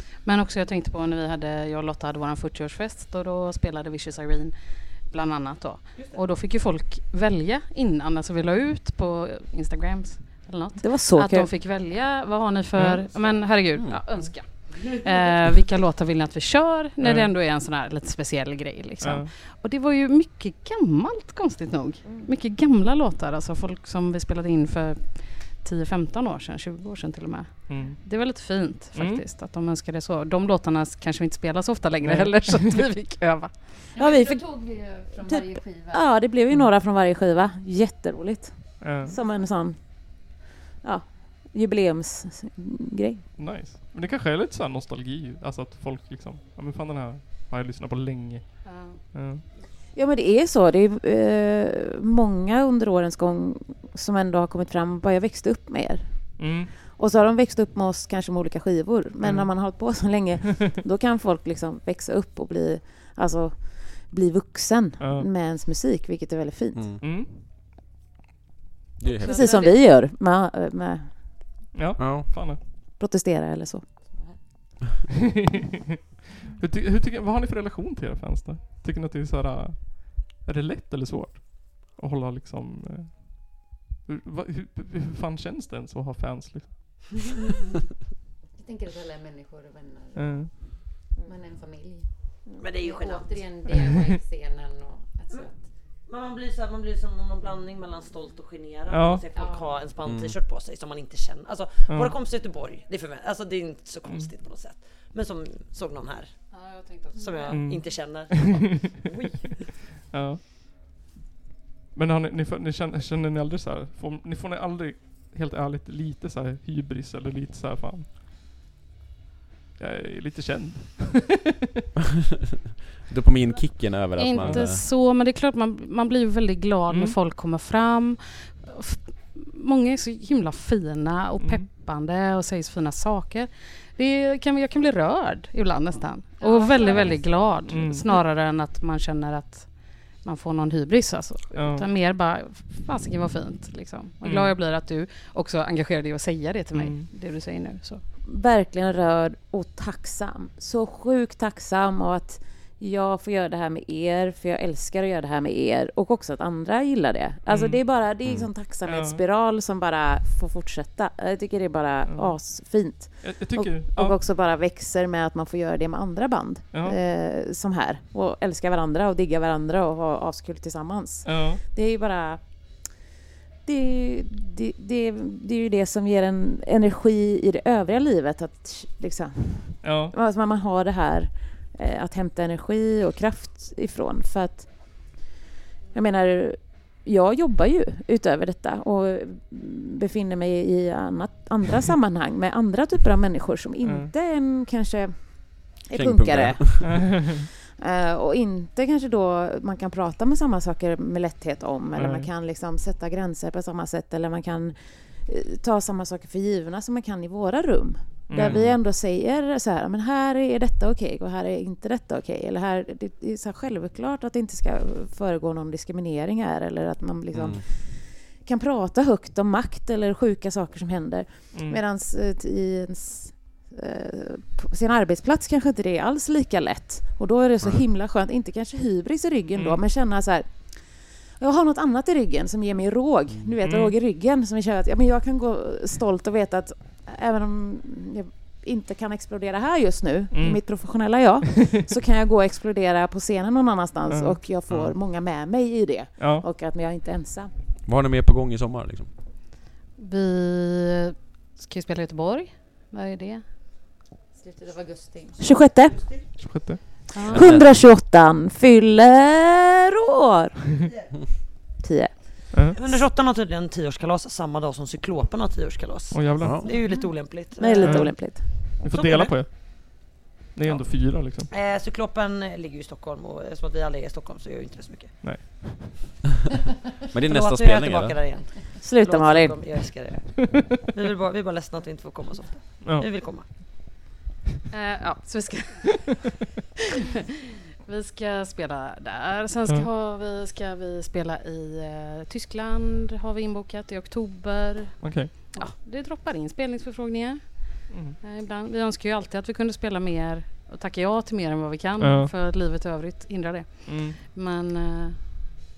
Men också jag tänkte på när vi hade, jag och Lotta hade vår 40-årsfest och då spelade Vicious Irene bland annat då. Och då fick ju folk välja innan, alltså vi la ut på Instagrams eller något. det var så att kul. de fick välja, vad har ni för, Mm. ja, men herregud, Mm. ja, önskan. Eh, vilka låtar vill ni att vi kör när det Mm. ändå är en sån här lite speciell grej liksom. Ja. Och det var ju mycket gammalt konstigt nog. Mm. Mycket gamla låtar, alltså folk som vi spelade in för 10-15 år sedan, 20 år sedan till och med. Mm. Det var lite fint Mm. faktiskt att de önskade så. De låtarna s- kanske vi inte spelar så ofta längre Nej. heller så att vi fick öva. Ja, vi fick, Då tog vi ju från Typ- varje skiva. ja, det blev ju några från varje skiva. Jätteroligt. Ja. Som en sån ja, jubileumsgrej. Nice. Men det kanske är lite så här nostalgi, alltså att folk liksom, ja men fan den här har jag lyssnat på länge. Ja. Ja men det är så. Det är eh, många under årens gång som ändå har kommit fram och bara jag växte upp med er. Mm. Och så har de växt upp med oss kanske med olika skivor. Men Mm. när man har hållit på så länge, då kan folk liksom växa upp och bli, alltså, bli vuxen Ja. med ens musik, vilket är väldigt fint. Mm. Mm. Det är ju häftigt. Precis som vi gör med, med Ja, Ja. fan det. protestera eller så. hur ty- hur tycker, vad har ni för relation till era fans då? Tycker ni att det är så här, äh, är det lätt eller svårt? Att hålla liksom, eh, hur, va, hur, hur fan känns det ens att ha fans liksom? Jag tänker att alla är människor och vänner. Eh, Man är en familj. Men det är ju genant. återigen det med scenen och alltså, att Men man blir, så här, man blir som någon blandning mellan stolt och generad. Ja. Man ser folk ha Mm. en span-t-shirt på sig som man inte känner. Alltså, Våra kompisar i Göteborg, det är, för mig, alltså, det är inte Mm. så konstigt på något sätt. Men som såg någon här som jag Mm. inte känner. Oj. ja. Men har ni, ni, får- ni känner, känner ni aldrig så här, får, ni får ni aldrig helt ärligt lite så här hybris eller lite så här fan, jag är lite känd. Dopaminkicken över att man... Inte eh, så, men det är klart man, man blir ju väldigt glad Mm. när folk kommer fram. F- Många är så himla fina och Mm. peppande och säger så fina saker. Det kan, jag kan bli rörd ibland nästan. Och väldigt, väldigt glad. Mm. Snarare än att man känner att man får någon hybris alltså. Ja. Utan mer bara, fasiken vad fint liksom. Vad glad Mm. jag blir att du också engagerar dig och säger det till mig, Mm. det du säger nu. Så. verkligen rörd och tacksam. Så sjukt tacksam av att jag får göra det här med er, för jag älskar att göra det här med er och också att andra gillar det. Alltså Mm. det är bara, det är en sån tacksamhetsspiral som bara får fortsätta. Jag tycker det är bara Ja. asfint. Jag, jag tycker... Och Mm. ja, också bara växer med att man får göra det med andra band. Ja. Eh, som här. Och älska varandra och digga varandra och ha askul tillsammans. ja, Det är ju bara... Det är, ju- det, det, det är ju det som ger en energi i det övriga livet. Att liksom, ja, alltså man har det här eh, att hämta energi och kraft ifrån. För att, jag menar, jag jobbar ju utöver detta och befinner mig i annat, andra sammanhang med andra typer av människor som Mm. inte en kanske är Krängpunkare. punkare. Mm. Eh, och inte kanske då man kan prata med samma saker med lätthet om eller Nej. man kan liksom sätta gränser på samma sätt eller man kan eh, ta samma saker för givna som man kan i våra rum. Där Mm. vi ändå säger så här, men här är detta okej och här är inte detta okej. Eller här, det är så här självklart att det inte ska föregå någon diskriminering här eller att man liksom Mm. kan prata högt om makt eller sjuka saker som händer. mm, Medan eh, i ens, eh, på sin arbetsplats kanske inte det är alls lika lätt. Och då är det så himla skönt, inte kanske hybris i ryggen då, Mm. men känna så här jag har något annat i ryggen som ger mig råg. Nu vet jag Mm. råg i ryggen som jag känner att ja, men jag kan gå stolt och veta att även om jag inte kan explodera här just nu, i Mm. mitt professionella jag, så kan jag gå och explodera på scenen någon annanstans Ja. och jag får Ja. många med mig i det. ja. Och att jag är inte ensam. Vad har ni mer på gång i sommar liksom? Vi ska ju spela i Göteborg. Vad är det? Slutet av augusti. 26. 26. 128 fyller år. 10. 128 har tydligen 10-årskalas samma dag som Cyklopen har 10-årskalas. Åh jävlar. Ja. Det är ju lite olämpligt. Eh, Det är lite Ja. olämpligt. Ni får Så dela blir det. på er. Ni är ändå fyra liksom. Eh, Cyklopen ligger ju i Stockholm och eftersom att vi alla är i Stockholm så gör ju inte det så mycket. Men det är Förlåt, nästa nu är jag spelning tillbaka eller? där igen. Sluta Förlåt, Malin. Stockholm, Jag älskar er. Vi, vill bara, vi är bara ledsna att vi inte får komma så ofta. Ja. Vi vill komma. Eh, ja, så vi ska... vi ska spela där. Sen ska, Ja. ha vi, ska vi spela i eh, Tyskland, har vi inbokat i oktober. Okej. Ja, det droppar in spelningsförfrågningar Mm. eh, ibland. Vi önskar ju alltid att vi kunde spela mer och tacka ja till mer än vad vi kan Ja. för att livet i övrigt hindrar det. Mm. Men eh,